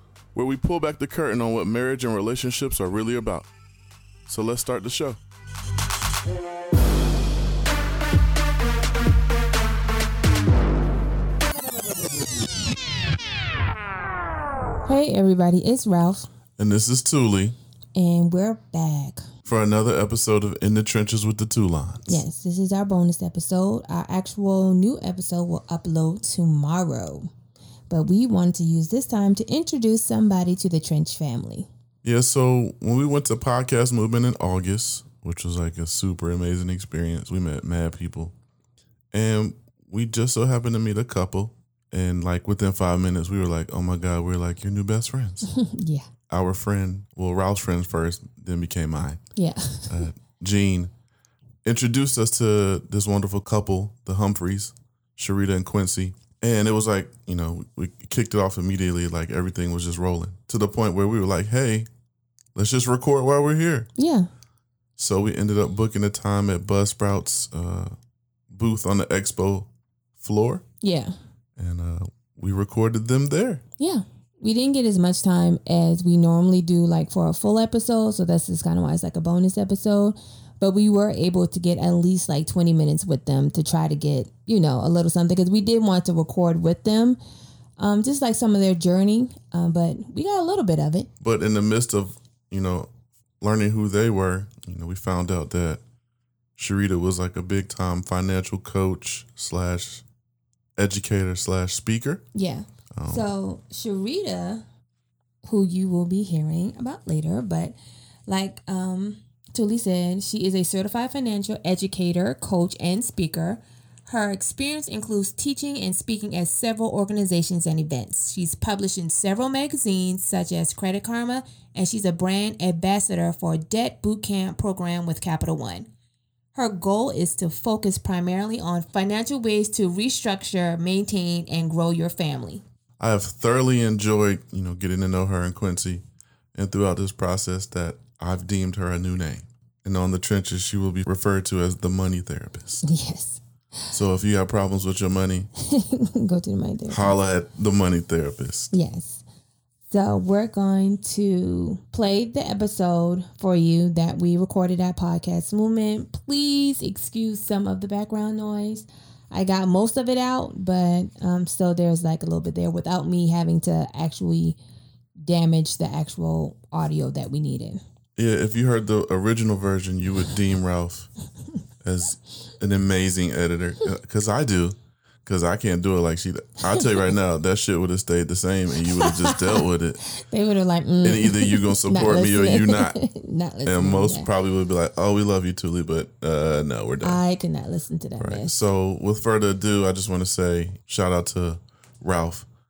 where we pull back the curtain on what marriage and relationships are really about. So let's start the show. Hey everybody, it's Ralph, And this is Thule and we're back. for another episode of In the Trenches with the Toulons. Yes, this is our bonus episode. Our actual new episode will upload tomorrow. But we wanted to use this time to introduce somebody to the Trench family. Yeah, so when we went to Podcast Movement in August, which was like a super amazing experience, we met mad people. And we just so happened to meet a couple. And like within five minutes, we were like, oh my God, we're like your new best friends. Yeah. Our friend, well, Ralph's friends first, then became mine. Yeah. Uh, Gene introduced us to this wonderful couple, the Humphreys, Sharita and Quincy. And it was like, you know, we kicked it off immediately. Like everything was just rolling to the point where we were like, hey, let's just record while we're here. Yeah. So we ended up booking a time at Buzzsprout's uh, booth on the expo floor. Yeah. And uh, we recorded them there. Yeah. We didn't get as much time as we normally do, like for a full episode. So that's just kind of why it's like a bonus episode. But we were able to get at least like 20 minutes with them to try to get, you know, a little something because we did want to record with them, um, just like some of their journey. Um, but we got a little bit of it. But in the midst of, you know, learning who they were, you know, we found out that Sharita was like a big time financial coach slash educator slash speaker. Yeah. Um, So Sharita, who you will be hearing about later, but like um Tuli said, she is a certified financial educator, coach, and speaker. Her experience includes teaching and speaking at several organizations and events. She's published in several magazines such as Credit Karma, and she's a brand ambassador for a debt bootcamp program with Capital One. Her goal is to focus primarily on financial ways to restructure, maintain, and grow your family. I have thoroughly enjoyed, you know, getting to know her and Quincy and throughout this process that I've deemed her a new name. And on the trenches, she will be referred to as the money therapist. Yes. So if you have problems with your money, Go to the mind there. holla at the money therapist. Yes. So we're going to play the episode for you that we recorded at Podcast Movement. Please excuse some of the background noise. I got most of it out, but um, still there's like a little bit there without me having to actually damage the actual audio that we needed. Yeah, if you heard the original version, you would deem Ralph as an amazing editor. Because I do. Because I can't do it like she I'll tell you right now, that shit would have stayed the same and you would have just dealt with it. They would have like, mm, And either you going to not support me or you listening. not. not listening. And most yeah. probably would be like, oh, we love you, Tuli, but uh, no, we're done. I could not listen to that Right. mess. So, with further ado, I just want to say shout out to Ralph